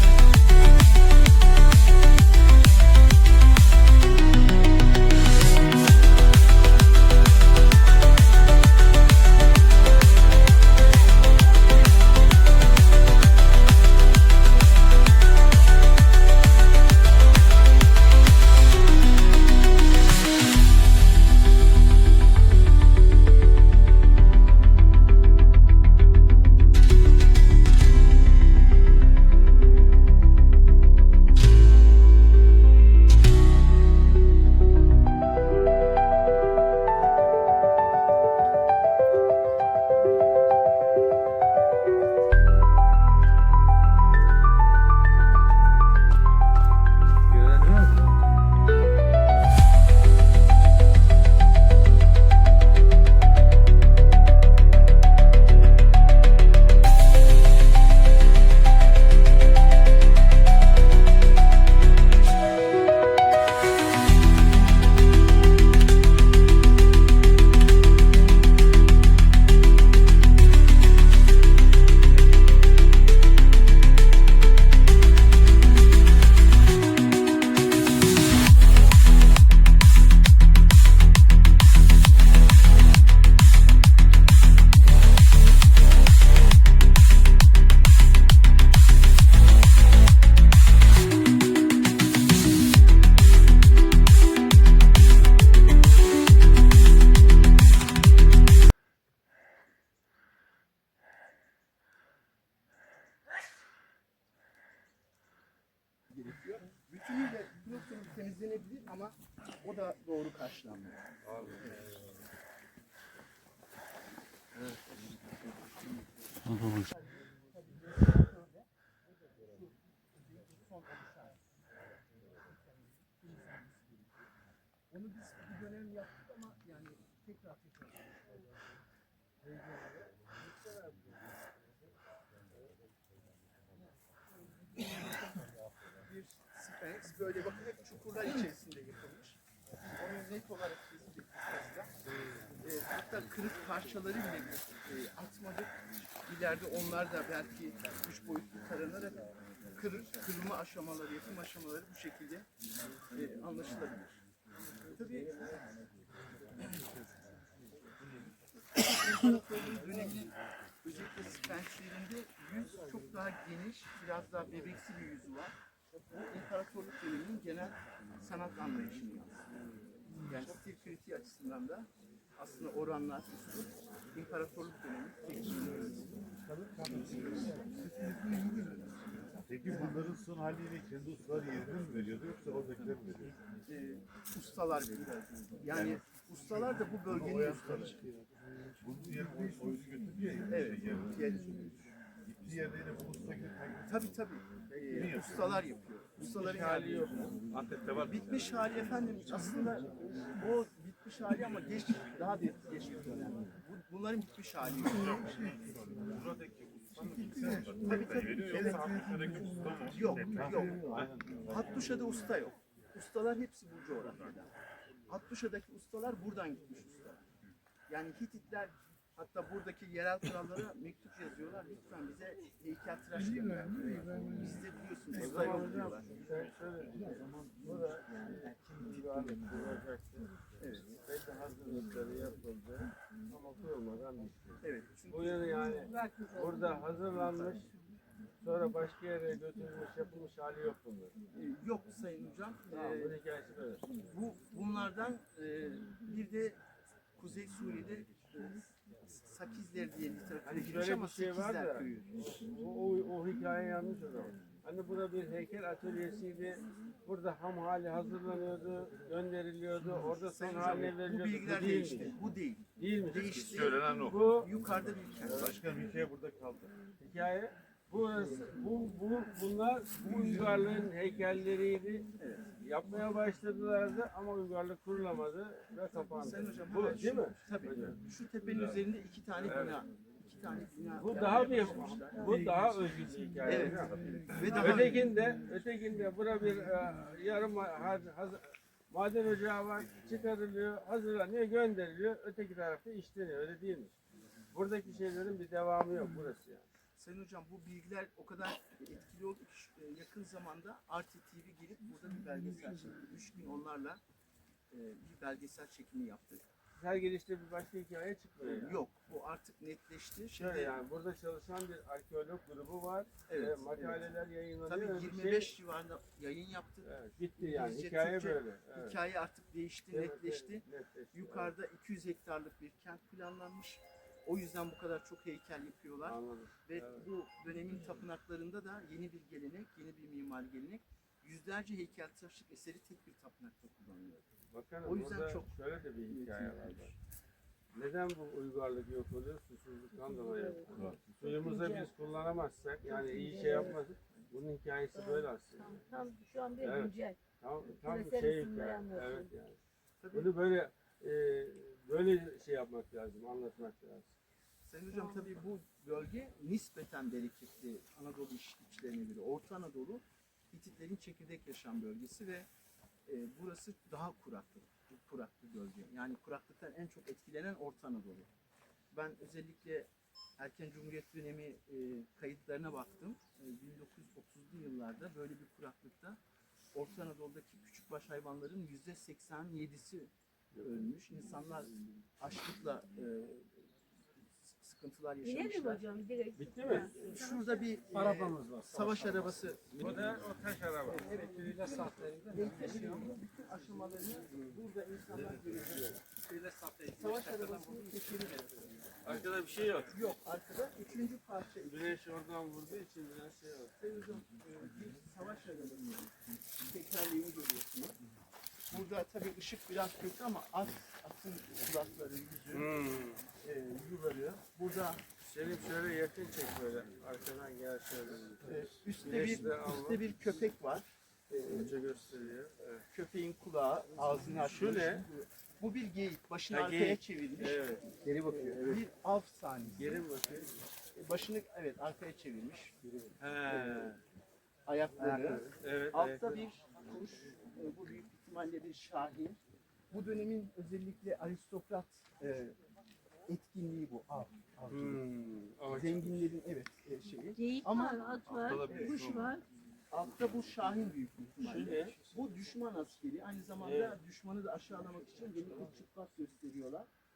Gerekiyor. Bütünüyle biliyorsunuz temizlenebilir ama o da doğru karşılanmıyor. Onu biz bir dönem yaptık ama yani tekrar tekrar. Böyle bakın hep çukurlar içerisinde yapılmış. Onu net olarak tespit ettik e, hatta kırık parçaları bile e, atmadık. İleride onlar da belki üç boyutlu taranarak kır, kırma aşamaları, yapım aşamaları bu şekilde e, anlaşılabilir. Tabii İmparatorluğun özellikle Sphinx'lerinde yüz çok daha geniş, biraz daha bebeksi bir yüzü var. Bu imparatorluk döneminin genel sanat anlayışını yansıtıyor. Yani stil kritiği açısından da aslında oranlar üstü imparatorluk dönemi tekniğini Peki bunların son haliyle kendi ustalar yerine mi veriyordu yoksa oradakiler mi veriyordu? e, ustalar veriyor. Yani ustalar da bu bölgenin ustaları. Bunun yerine oyunu götürmüyor ya. Evet. Yani, Gittiği yerde yine bu usta gitmek. tabii tabii. E, ustalar yapıyor. Ustaların hali yok. Antep'te var. Bitmiş hali efendim aslında o bitmiş hali ama geç daha da geç bir dönem. Bu- Bunların bitmiş hali. Buradaki usta mı kimse veriyor yoksa Afrika'daki usta mı? Yok, yok. Hattuşa'da usta yok. Ustalar hepsi bu coğrafyada. Hattuşa'daki ustalar buradan gitmiş ustalar. Yani Hititler hatta buradaki yerel krallara mektup yazıyorlar. Lütfen bize heykeltıraş gönderin. Biz de biliyorsunuz usta yok diyorlar. Sen şöyle o zaman burada kim ibadet kuracaktı. Evet. Belli hazırlıkları yapıldı ama kurulmadan bitti. Evet. Çünkü Bu yana yani burada hazırlanmış sonra başka yere götürülmüş yapılmış hali yok bunun. E, yok Sayın Hocam. Tamam, E, bunun hikayesi böyle. bu bunlardan e, bir de Kuzey Suriye'de e, Sakizler diye literatüre Hani girmiş şöyle ama bir şey Sakizler köyü. o, o, o hikaye yanlış o zaman. Hani burada bir heykel atölyesiydi. Burada ham hali hazırlanıyordu, gönderiliyordu. Orada son Sayın haline Hocam bu veriliyordu. bilgiler değil değişti. mi? Bu değil. Değil mi? Değişti. Söylenen o. Bu Yukarıda bir kent. Başka bir hikaye burada kaldı. hikaye Burası, bu, bu, bunlar bu uygarlığın heykelleriydi. Yapmaya başladılardı ama uygarlık kurulamadı ve kapandı. Sayın Hocam bu değil şu, mi? Tabii. Şu tepenin üzerinde iki tane bina. iki tane bina. Bu daha bir bu daha özgün bir hikaye. Evet. Ve daha Ötekinde, ötekinde bura bir e, yarım haz, haz- maden ocağı var, çıkarılıyor, hazırlanıyor, gönderiliyor. Öteki tarafta işleniyor, öyle değil mi? Buradaki şeylerin bir devamı yok burası yani. Sayın Hocam bu bilgiler o kadar etkili oldu ki e, yakın zamanda RT TV gelip burada bir belgesel çekti. Üç gün onlarla e, bir belgesel çekimi yaptık. Her gelişte bir başka hikaye çıkmıyor. Yani. Yok bu artık netleşti. Şimdi Şöyle yani burada çalışan bir arkeolog grubu var. Evet, e, makaleler yayınlanıyor. tabii öyle bir 25 Şey, civarında yayın yaptık. evet, gitti yani. İngilizce, Hikaye Türkçe, böyle. Evet. Hikaye artık değişti, Evet, netleşti. evet, netleşti. Yukarıda 200 hektarlık bir kent planlanmış. O yüzden bu kadar çok heykel Evet, yapıyorlar. Anladım. Ve Evet. bu dönemin tapınaklarında da yeni bir gelenek, yeni bir mimari gelenek. Yüzlerce heykeltıraşlık eseri tek bir tapınakta kullanılıyor. Bakın O yüzden çok şöyle de bir hikaye var. Neden bu uygarlık yok oluyor? Susuzluktan dolayı. Suyumuzu biz kullanamazsak, yani iyi şey yapmadık. Bunun hikayesi böyle aslında. Tam şu anda Evet. güncel. Tam, tam Küresel şey hikaye. Evet yani. Tabii Bunu böyle e, böyle şey yapmak lazım, anlatmak lazım. Sayın Hocam tabii bu bölge nispeten bereketli Anadolu işçilerine göre. Orta Anadolu Hititlerin çekirdek yaşam bölgesi ve e, burası daha kuraklı, kurak bir bölge. Yani kuraklıktan en çok etkilenen Orta Anadolu. Ben özellikle erken Cumhuriyet dönemi e, kayıtlarına baktım. E, 1930'lu yıllarda böyle bir kuraklıkta Orta Anadolu'daki küçükbaş hayvanların yüzde 87'si ölmüş. İnsanlar açlıkla e, sıkıntılar İnelim yaşamışlar. hocam direkt. Bitti mi? Şurada bir e, Arabamız var. savaş arabası. Bu da o taş araba. Heykelin bütün aşamalarını burada insanlar görebiliyor. Savaş arabasını geçiriyor. Arkada bir şey yok. Yok arkada üçüncü parça. Güneş oradan vurduğu için biraz şey var. Televizyon e, bir savaş arabasının tekerleğini görüyorsunuz. Burada tabii ışık biraz kötü ama at, atın kulakları, yüzü, e, yuları. Burada Selim şöyle yakın çek böyle. Arkadan gel şöyle. e, üstte Güneşle bir üstte bir köpek var. E, Önce gösteriyor. Evet. köpeğin kulağı, ağzını açmış. ne? Bu bir geyik. Başını Ha, arkaya geyik. çevirmiş. Evet. Geri bakıyor. Bir av sahnesi. Gelin bakayım. Başını evet arkaya çevirmiş. He. Ayakları. Evet. Altta ayakta- bir kuş. e, Bu büyük ihtimalle bir şahin. Bu dönemin özellikle aristokrat e, etkinliği bu. Av. Hmm. ama- Zenginlerin evet e, şeyi. Geyik Ama- var, at var, bir kuş var. Altta bu şahin büyük Şu ihtimalle. Bu düşman askeri. Aynı zamanda Evet. düşmanı da aşağılamak için genellikle çıplak gösteriyorlar.